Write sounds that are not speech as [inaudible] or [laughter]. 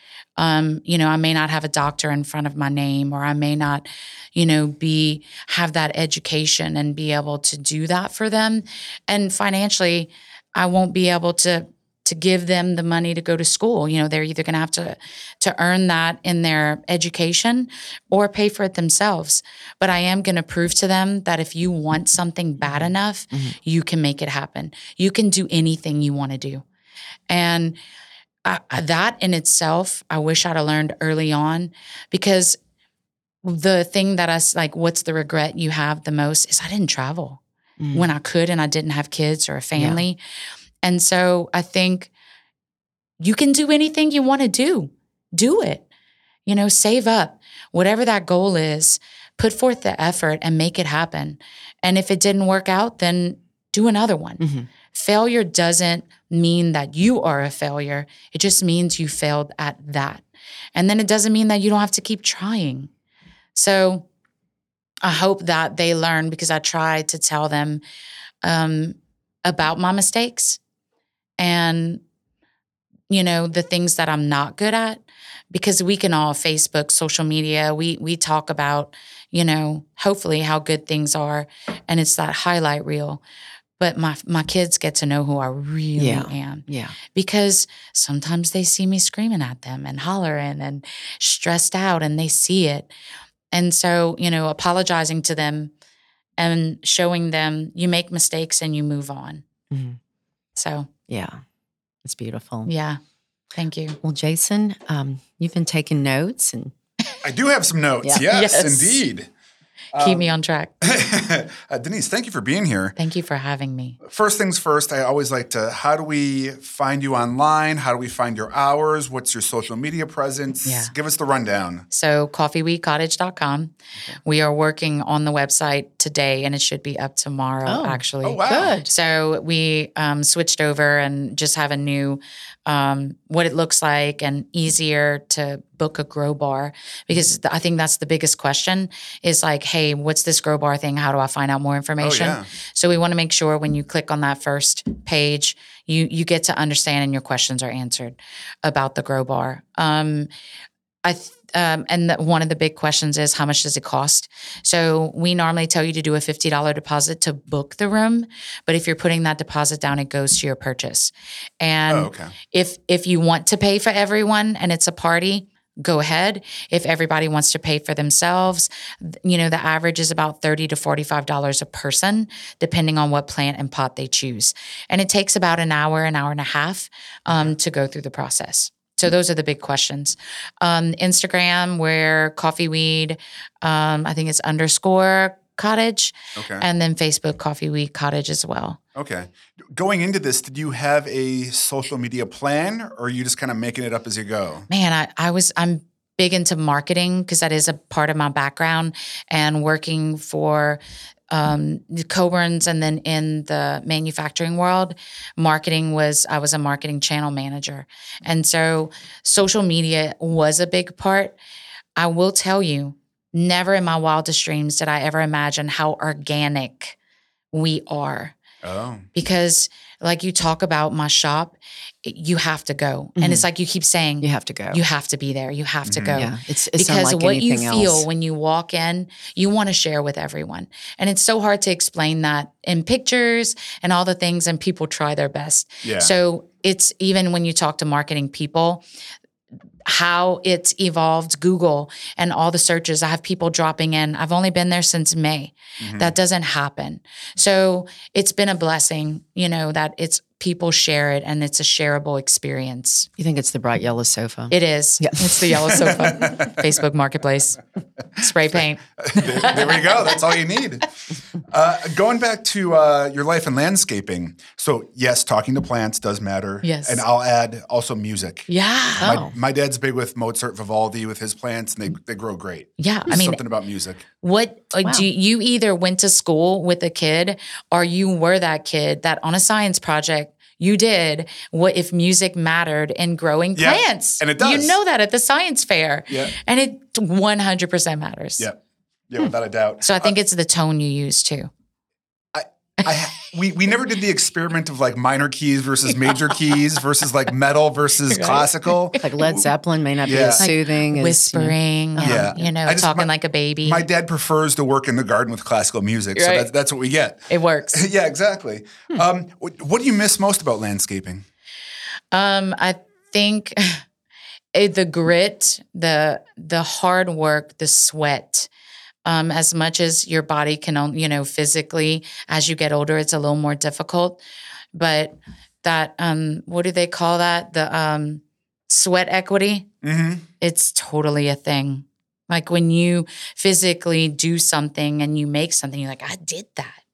Um, you know, I may not have a doctor in front of my name, or I may not, you know, be have that education and be able to do that for them. And financially, I won't be able to to give them the money to go to school. You know, they're either going to have to to earn that in their education or pay for it themselves. But I am going to prove to them that if you want something bad enough, you can make it happen. You can do anything you want to do. And that in itself, I wish I'd have learned early on because the thing that I like, what's the regret you have the most is I didn't travel Mm. when I could and I didn't have kids or a family. And so I think you can do anything you want to do. Do it. You know, save up. Whatever that goal is, put forth the effort and make it happen. And if it didn't work out, then do another one. Mhm. Failure doesn't mean that you are a failure. It just means you failed at that. And then it doesn't mean that you don't have to keep trying. So I hope that they learn because I try to tell them um, about my mistakes and, you know, the things that I'm not good at. Because we can all Facebook, social media, we we talk about, you know, hopefully how good things are, and it's that highlight reel. But my my kids get to know who I really Yeah. am Yeah. because sometimes they see me screaming at them and hollering and stressed out and they see it. And so, you know, apologizing to them and showing them you make mistakes and you move on. Mhm. So, Yeah. It's beautiful. yeah. Thank you. Well, Jason, um, you've been taking notes and I do have some notes. Yeah. Yes, Yes. indeed. Keep me on track. [laughs] uh, Denise, thank you for being here. Thank you for having me. First things first, I always like to how do we find you online? How do we find your hours? What's your social media presence? Yeah. Give us the rundown. So, coffeeweedcottage.com. We are working on the website today and it should be up tomorrow, Oh. actually. Oh, wow. good. So we um, switched over and just have a new um, what it looks like and easier to book a grow bar because I think that's the biggest question is like, hey, what's this grow bar thing? How do I find out more information? yeah. So we want to make sure when you click on that first page, you you get to understand and your questions are answered about the grow bar. Um, I th- um, and the, one of the big questions is how much does it cost? So we normally tell you to do a fifty dollar deposit to book the room, but if you're putting that deposit down, it goes to your purchase. And Oh, okay. if if you want to pay for everyone and it's a party, go ahead. If everybody wants to pay for themselves, you know, the average is about 30 to $45 a person, depending on what plant and pot they choose. And it takes about an hour, an hour and a half um, to go through the process. So those are the big questions. Um, Instagram, where coffee weed, um, I think it's underscore cottage, Okay. and then Facebook coffee weed cottage as well. Okay. Going into this, did you have a social media plan or are you just kind of making it up as you go? man, I, I was I'm big into marketing because that is a part of my background and working for um, the Coburns and then in the manufacturing world, marketing was I was a marketing channel manager, and so social media was a big part. I will tell you, never in my wildest dreams did I ever imagine how organic we are Oh. because like you talk about my shop you have to go. And it's like you keep saying You have to go. you have to be there. You have to Mhm. go. Yeah, it's, it's because unlike what you anything feel when you walk in you want to share with everyone. And it's so hard to explain that in pictures and all the things and people try their best. Yeah. so it's even when you talk to marketing people how it's evolved google and all the searches. I have people dropping in. I've only been there since may. Mhm. that doesn't happen. So it's been a blessing you know that it's people share it and it's a shareable experience you think it's the bright yellow sofa? it is Yeah. [laughs] it's the yellow sofa [laughs] facebook marketplace spray paint [laughs] there, there we go. That's all you need. Uh, going back to uh, your life in landscaping. So, yes, talking to plants does matter. Yes. And I'll add also music. yeah Oh. My, my dad's big with Mozart, Vivaldi, with his plants, and they, they grow great. yeah i mean something about music. What Wow. do you either went to school with a kid or you were that kid that on a science project you did what if music mattered in growing Yeah, plants? and it does. You know that at the science fair. Yeah. And it 100% matters. Yeah. Yeah, without a doubt. So I think uh, it's the tone you use too. I, we we never did the experiment of like minor keys versus major keys versus like metal versus Right. classical. like Led Zeppelin may not be Yeah. as Like soothing as you know- Whispering, and, Yeah. you know, just- talking my- like a baby. My dad prefers to work in the garden with classical music, so that's that's what we get. it works. [laughs] yeah, exactly. Um, what, what do you miss most about landscaping? Um, I think [laughs] eh, the grit, the the hard work, the sweat. Um, as much as your body can, you know, physically, as you get older, it's a little more difficult. But that, um, what do they call that? The um, sweat equity. Mm-hmm. It's totally a thing. Like when you physically do something and you make something, you're like, I did that.